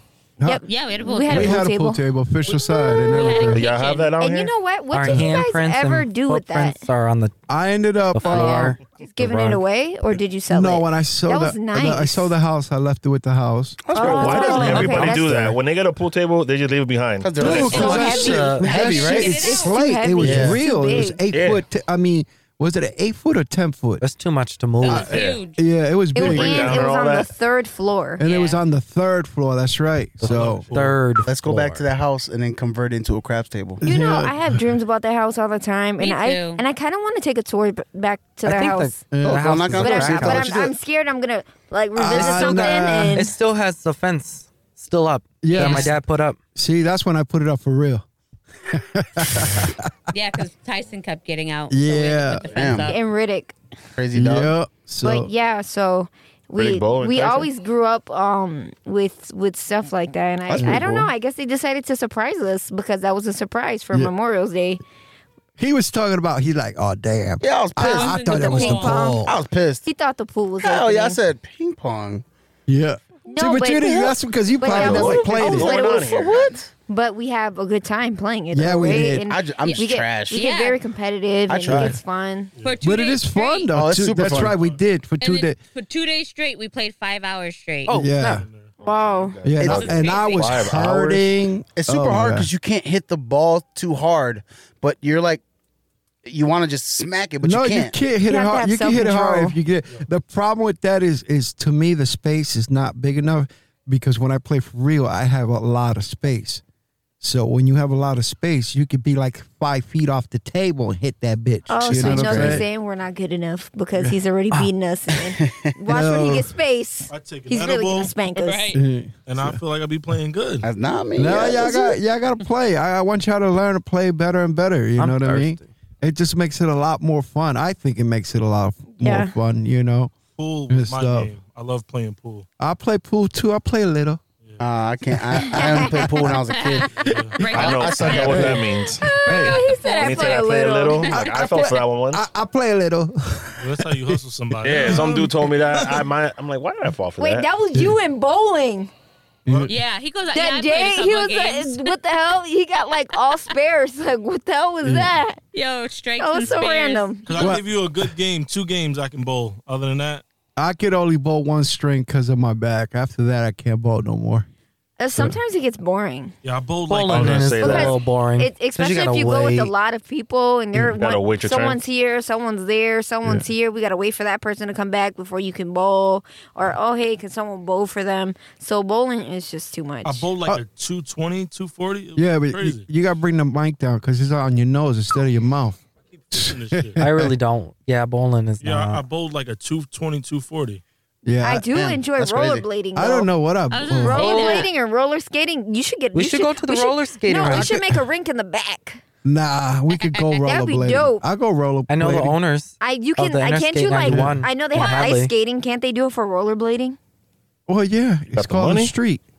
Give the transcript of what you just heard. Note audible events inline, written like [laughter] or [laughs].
Huh? Yep. Yeah, we had a pool. We had we a had pool a pool table. table, official side, and everything. Do y'all have that out And here? you know what? What Our did you guys handprints ever and do with that? footprints are on the, I ended the up uh, floor. Just giving it rug. away, or did you sell no it? when I That sold was the, nice. I sold the house. I left it with the house. That's pretty Oh, cool. Why that's doesn't okay, everybody that's do that? fair. When they get a pool table, they just leave it behind. 'Cause they're like- "Oh, No, 'cause so that heavy. shit- Uh, that heavy, shit right? is It's too slight. It was heavy. real. It was It's too eight big. foot. t- I mean, was it an eight foot or ten foot? That's too much to move. It was Yeah. huge. Yeah, it was It big, was, and Bring down it and was all on that. the third floor. and it Yeah. was on the third floor. That's right. So Third. Let's go back to floor. that house and then convert it into a craps table. You know, Yeah. I have dreams about that house all the time, and Me I too. and I kind of want to take a tour b- back to I that think [laughs] house. the, the Oh, so house I'm not is gonna but a go I'm, back crack to but that house. I'm, house. I'm scared I'm gonna like revisit Uh, something nah. and It still has the fence still up. Yeah. that my dad put up. see, that's when I put it up for real. Yeah, because Tyson kept getting out. Yeah. So we put the fence Damn. up. and Riddick. Crazy dog. Yeah. So But yeah, so we Riddick Bowe and we Tyson? always grew up um with with stuff like that, and That's I pretty I don't cool. know. I guess they decided to surprise us because that was a surprise for Yeah. Memorial Day. he was talking about. He like, oh damn. Yeah, Oh. I was pissed. I, I With thought the that was the ping pong. ball. I was pissed. He thought the pool was. Hell yeah, I opening. said ping pong. Yeah. No, see, but, but- you didn't. That's because you but probably that never was- played that it. was- Going on here. What? But we have a good time playing it. Yeah, we right? did. And I ju- I'm we just get, trash. We Yeah. get very competitive. I and tried. It's fun. For two But it days is fun straight. though. Oh, it's too. super that's fun. right. We did for two And days. then for two days straight, we played five hours straight. Oh, Yeah. Wow. Yeah. And, It's- I- and I was Five hours? hurting. It's super Oh, hard yeah. because you can't hit the ball too hard, but you're like, you want to just smack it, but no, you can't. hit You it have to hard. have You can hit it hard self-control. if you get. The problem with that is, is to me the space is not big enough because when I play for real, I have a lot of space. So when you have a lot of space, you could be like five feet off the table and hit that bitch. Oh, you so know you know what what I'm he's saying? saying? We're not good enough because he's already beating us. And watch when No. he gets space. I take an He's really edible. gonna spank us. [laughs] Right. and I feel like I'll be playing good. That's not me. Uh, No, Yeah, y'all that's got it. y'all got to play. I, I want y'all to learn to play better and better. You I'm know what I mean? thirsty. It just makes it a lot more fun. I think it makes it a lot more Yeah. fun. You know, Pool was Good my stuff. game. I love playing pool. I play pool too. I play a little. Uh, I can't. I, I haven't played pool when I was a kid. Right I know, off I the suck at bat. what that means. Oh, he said I Anytime play I a play a little. little, like, I fell for that one once. I, I play a little. [laughs] That's how you hustle somebody. Yeah, some dude told me that. I might, I'm like, why did I fall for Wait, that was you in bowling Yeah, he goes. yeah, I that played a day. couple He was games. like, "What the hell?" He got like all spares. Like, what the hell was that? Yo, strikes. That and was so spares. random. Because I What? give you a good game, two games I can bowl. Other than that, I could only bowl one string because of my back. After that, I can't bowl no more. Uh, Sometimes it gets boring. yeah, I bowled like Bowling gonna is say a that. little boring. It, 'Cause you especially if gotta you go with a wait. lot of people and they're gotta one- wait your turn. someone's here, someone's there, someone's here. We gotta wait for that person to come back before you can bowl. Or oh hey, can someone bowl for them? So bowling is just too much. I bowled like a 220, 240. It was Uh, Yeah, but crazy. you, got to bring the mic down because it's on your nose instead of your mouth. Fishing this shit. I really don't. Yeah, bowling is Yeah, I, I not. bowled like a 220, 240. Yeah, I do damn, enjoy that's crazy. rollerblading. I don't though. know what I. I was gonna say- Rollerblading and roller skating, you should get. We you should go to the we should- roller skating No, we rink. should make a rink in the back. nah, we could go [laughs] That'd be rollerblading. dope. I go rollerblading. I know the owners. I you Oh, can. the I can't you Interstate like. 91. I know they Yeah, have ice Hadley. skating. Can't they do it for rollerblading? Well, yeah, it's the called the money? [laughs] street.